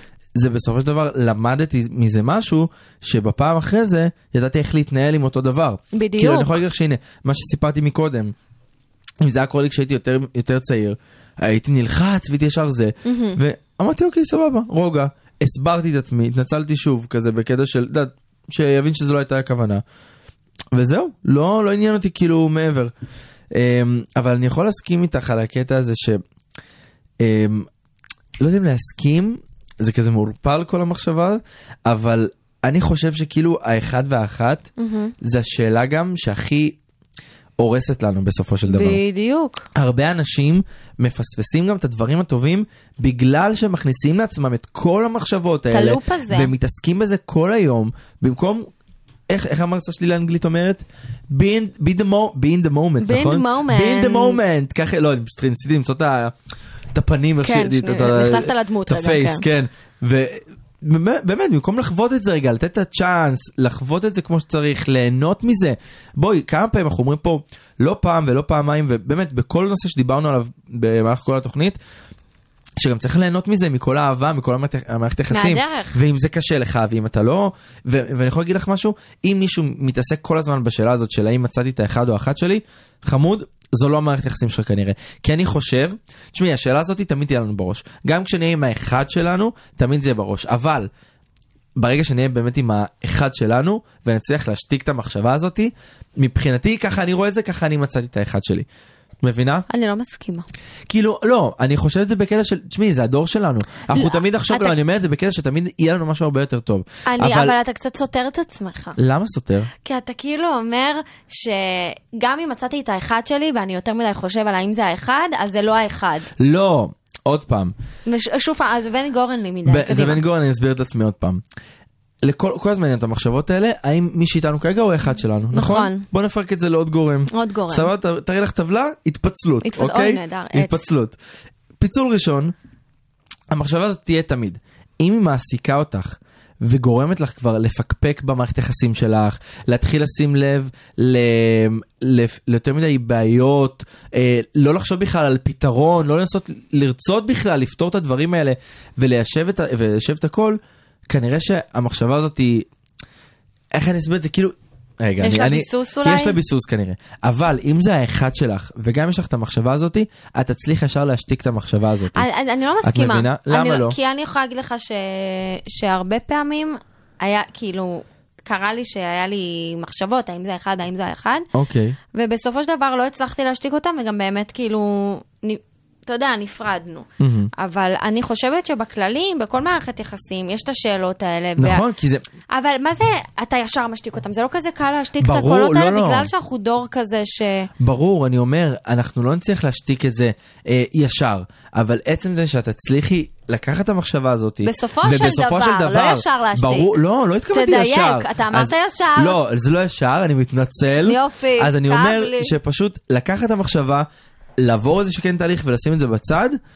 זה בסופו של דבר למדתי מזה משהו, שבפעם אחרי זה ידעתי איך להתנהל עם אותו דבר. בדיוק. כאילו אני יכול להגיד לך שהנה, מה שסיפרתי מקודם, אם זה היה קורה לי כשהייתי יותר, יותר צעיר, הייתי נלחץ והייתי ישר זה, ואמרתי אוקיי סבבה, רוגע, הסברתי את עצמי, התנצלתי שוב כזה בקטע של, את יודעת, שיבין שזו לא הייתה הכוונה. וזהו, לא, לא עניין אותי כאילו מעבר. אמ, אבל אני יכול להסכים איתך על הקטע הזה ש... אמ, לא יודע אם להסכים, זה כזה מעורפל כל המחשבה, אבל אני חושב שכאילו האחד והאחת, זה השאלה גם שהכי הורסת לנו בסופו של דבר. בדיוק. הרבה אנשים מפספסים גם את הדברים הטובים בגלל שהם מכניסים לעצמם את כל המחשבות האלה. הלופ הזה. ומתעסקים בזה כל היום, במקום... איך, איך המרצה שלי לאנגלית אומרת? Be in, be the, mo, be in the moment, Be in נכון? the moment. Be in the moment. ככה, לא, אני פשוט ניסיתי למצוא את ה- את הפנים, איך כן, ש- את ה- נכנסת לדמות את רגע, הפייס, כן. כן. ו... באמת, באמת, במקום לחוות את זה רגע, לתת את הצ'אנס, לחוות את זה כמו שצריך, ליהנות מזה. בואי, כמה פעמים אנחנו אומרים פה, לא פעם ולא פעמיים, ובאמת, בכל נושא שדיברנו עליו במהלך כל התוכנית, שגם צריך ליהנות מזה, מכל האהבה, מכל המערכת- המערכת יחסים. מהדרך. ואם זה קשה לך, ואם אתה לא, ו- ואני יכול להגיד לך משהו, אם מישהו מתעסק כל הזמן בשאלה הזאת של האם מצאתי את האחד או האחת שלי, חמוד, זו לא המערכת יחסים שלך כנראה. כי אני חושב, תשמעי, השאלה הזאת היא תמיד תהיה לנו בראש. גם כשנהיה עם האחד שלנו, תמיד זה יהיה בראש. אבל, ברגע שנהיה באמת עם האחד שלנו, ונצליח להשתיק את המחשבה הזאתי, מבחינתי, ככה אני רואה את זה, ככה אני מצאתי את האחד שלי. את מבינה? אני לא מסכימה. כאילו, לא, אני חושב את זה בקטע של, תשמעי, זה הדור שלנו. אנחנו לא, תמיד עכשיו, אתה- לא, אני אומר את זה בקטע שתמיד יהיה לנו משהו הרבה יותר טוב. אני, אבל... אבל אתה קצת סותר את עצמך. למה סותר? כי אתה כאילו אומר שגם אם מצאתי את האחד שלי ואני יותר מדי חושב על האם זה האחד, אז זה לא האחד. לא, עוד פעם. ושוב פעם, אז זה בן גורן לי מדי, ב- זה קדימה. בן גורן, אני אסביר את עצמי עוד פעם. לכל כל הזמן את המחשבות האלה, האם מי שאיתנו כרגע הוא האחד שלנו, נכון? נכון. בוא נפרק את זה לעוד גורם. עוד גורם. סבבה, ת- תראי לך טבלה, התפצלות, התפצ- אוי, אוקיי? נהדר, עץ. התפצלות. פיצול ראשון, המחשבה הזאת תהיה תמיד. אם היא מעסיקה אותך וגורמת לך כבר לפקפק במערכת היחסים שלך, להתחיל לשים לב ל- ל- ליותר מדי בעיות, אה, לא לחשוב בכלל על פתרון, לא לנסות לרצות בכלל לפתור את הדברים האלה וליישב את, ה- וליישב את הכל, כנראה שהמחשבה הזאת היא... איך אני אסביר את זה? כאילו... רגע, יש אני, לה אני, ביסוס אולי? יש לה ביסוס כנראה. אבל אם זה האחד שלך, וגם יש לך את המחשבה הזאתי, את תצליח ישר להשתיק את המחשבה הזאתי. אני, אני- אני לא מסכימה. מבינה? אני למה לא? כי אני יכולה להגיד לך ש... שהרבה פעמים היה, כאילו, קרה לי שהיה לי מחשבות, האם זה האחד, האם זה האחד, אוקיי. ובסופו של דבר לא הצלחתי להשתיק אותם, וגם באמת, כאילו, נ... אתה יודע, נפרדנו. מהמם. אבל אני חושבת שבכללי, בכל מערכת יחסים, יש את השאלות האלה. נכון, כי זה... וה... אבל מה זה, אתה ישר משתיק אותם? זה לא כזה קל להשתיק ברור, את הקולות לא, האלה, לא. בגלל שאנחנו דור כזה ש... ברור, אני אומר, אנחנו לא נצליח להשתיק את זה אה, ישר, אבל עצם זה שאת תצליחי לקחת את המחשבה הזאת, בסופו של ובסופו דבר, לא ישר להשתיק. ברור, לא, לא התכוונתי תדייק, ישר. אתה אמרת אז- ישר. לא, זה לא ישר, אני מתנצל. יופי, אז אני כאב אומר לי. שפשוט לקחת את המחשבה, לעבור איזה שכן תהליך ולשים את זה בצד.